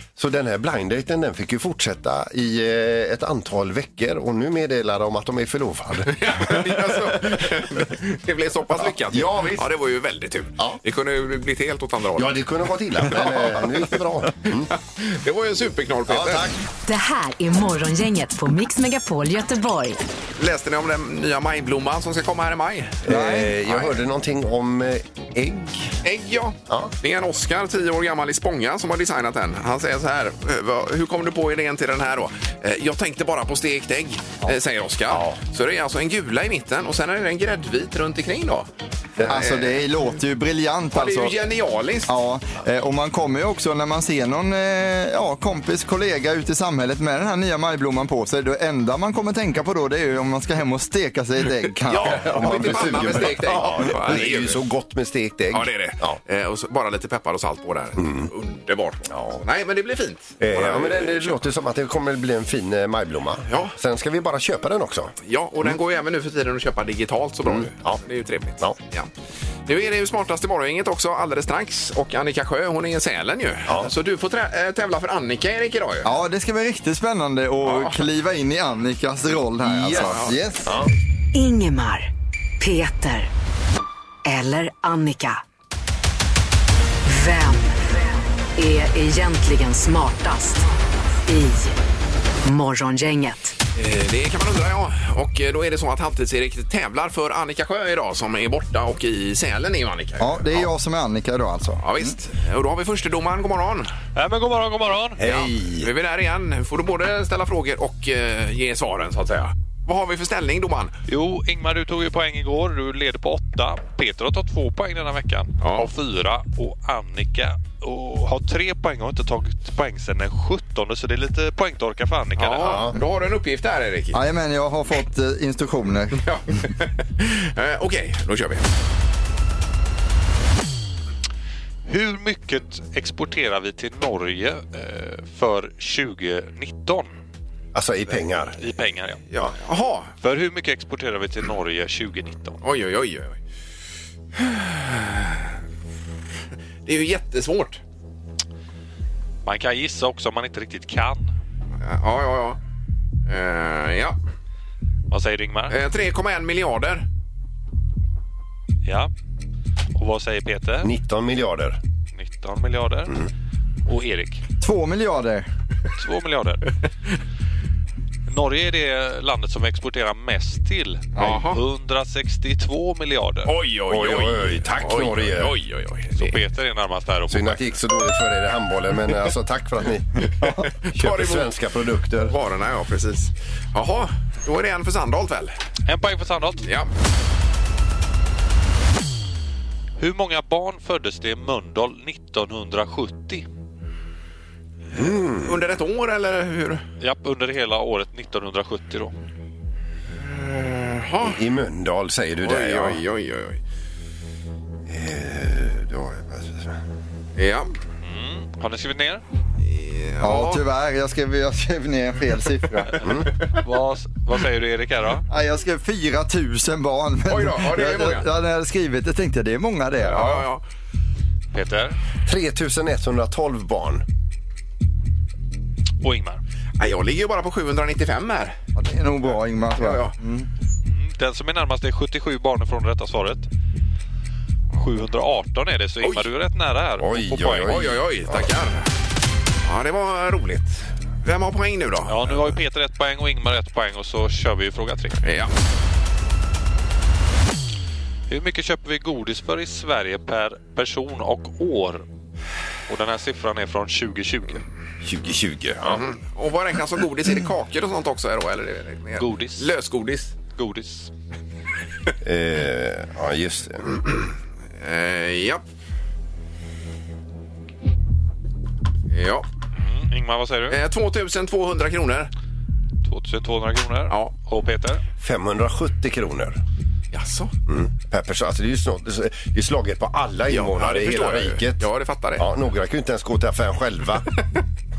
Så den här blinddaten den fick ju fortsätta i eh, ett antal veckor och nu meddelar de att de är förlovade. alltså, det blev så pass lyckat. Ja, visst. ja, det var ju väldigt tur. Ja. Det kunde ju blivit helt åt andra hållet. Ja, det kunde gått illa, men eh, nu gick det bra. Mm. det var ju en superknorr, Peter. Det här är Morgongänget på Mix Megapol Göteborg. Läste ni om den nya majblomman som ska komma här i maj? Eh, jag hörde någonting om eh, ägg. Ägg, ja. Ja. Det är en Oscar, 10 år gammal i Spånga, som har designat den. Han säger så här, "Eh, vad- hur kom du på idén till den här då? "Eh, Jag tänkte bara på stekt ägg, eh, säger Oscar. Så det är alltså en gula i mitten och sen är det en gräddvit runt omkring då. Alltså det låter ju briljant Ja, det är alltså. ju genialiskt. Ja, eh, och man kommer ju också när man ser någon eh, ja, kompis, kollega ute i samhället med den här nya majblomman på sig. Det enda man kommer tänka på då det är ju om man ska hem och steka sig ett ägg kanske. Ja, om man blir panna med stekt ägg. Ja, Det är ju så gott med stekt ägg. Ja, det är det. Eh, och så bara lite peppar och salt på där. Underbart. Så, nej, men det blir fint. Eh, Ja, men det, det låter som att det kommer bli en fin eh, majblomma. Ja. Sen ska vi bara köpa den också. Ja, och den går ju även nu för tiden att köpa digitalt så bra ju. Ja. Det är ju trevligt. Ja. Nu är det ju smartaste morgongänget också alldeles strax och Annika Sjö hon är i Sälen ju. Så du får trä- eh, tävla för Annika Erik idag ju. Ja, det ska bli riktigt spännande att kliva in i Annikas roll här alltså. Yes. Ingemar, Peter eller Annika. Vem är egentligen smartast i Morgongänget? Eh, Det kan man undra ja. Och eh, då är det så att Halvtids-Erik tävlar för Annika Sjö idag som är borta och i Sälen är ju Annika. Ja, det är jag som är Annika idag alltså. Ja, visst. Och då har vi förstedomaren. God morgon! Ja, men god morgon, god morgon. Nu är vi där igen. Får du både ställa frågor och eh, ge svaren så att säga. Vad har vi för ställning domaren? Jo, Ingmar, du tog ju poäng igår. Du leder på åtta. Peter har tagit två poäng denna veckan. Ja. Har fyra. Och Annika och har tre poäng och har inte tagit poäng sedan den 17. Så det är lite poängtorka för Annika. där. Ja, då har du en uppgift här Erik. Jajamän, jag har fått eh, instruktioner. Ja. Eh, Okej, då kör vi. Hur mycket exporterar vi till Norge eh, för 2019? Alltså i pengar. I pengar, ja. Ja. Jaha, För hur mycket exporterar vi till Norge 2019? oj, oj, oj. oj. Det är ju jättesvårt. Man kan gissa också om man inte riktigt kan. Ja, ja, ja. Eh, ja. Vad säger du, Ingmar? Eh, 3,1 miljarder. Ja. Och vad säger Peter? 19 miljarder. 19 miljarder. Mm. Och Erik? Två miljarder. 2 miljarder. Norge är det landet som vi exporterar mest till. Jaha. 162 miljarder. Oj, Oj, oj, oj. Tack, oj, Norge. Oj, oj, oj. Så Peter är närmast där uppe. Synd att det gick så dåligt för er i handbollen, men alltså tack för att ni köper emot. svenska produkter. Varorna, ja precis. Jaha, då är det en för Sandholt väl? En poäng för Sandholt. Ja. Hur många barn föddes det i Mölndal 1970? Under ett år eller hur? Japp, under hela året 1970 då. Jaha. I Mölndal säger du det, Oj, ja. oj, oj, oj, oj. Eh, då- Ja. Har ni skrivit ner? Ja, tyvärr. Jag skrev, jag skrev ner fel siffra. Vad, vad säger du Erik här då? Nej, jag skrev 4 000 barn. men Oj då, ja, det är jag- många. jag- jag- När jag skrivit det tänkte jag det är många det. Ja, ja, ja. Peter 3112 barn. och Ingmar. Nej, Jag ligger ju bara på 795 här. Ja, Det är nog bra Ingmar tror Ja, jag. ja. Mm, Den som är närmast är 77 barn från det rätta svaret. 718 är det, så Ingmar Oj. du är rätt nära här. Oj, på oj, poäng. Oj, oj, oj. Tackar. Ja, det var roligt. Vem har poäng nu då? Ja, nu har ju Peter ett poäng och Ingmar ett poäng och så kör vi ju fråga tre. Ja. Hur mycket köper vi godis för i Sverige per person och år? Och den här siffran är från 2020. 2020. Ja. Och vad räknas som godis? Är det kakor och sånt också? här Då, eller är det mer? Godis. Lösgodis. Godis. Eh, ja, just det. Eh, ja. Ja. Mm, Ingmar, vad säger du? Eh, 2200 kronor. 2200 kronor. Ja. Och Peter? 570 kronor. Jaså? per person. Alltså det är ju snart, det är slaget på alla invånare i hela jag ju. riket. Ja, det fattar jag. Ja, några kan ju inte ens gå till affären själva.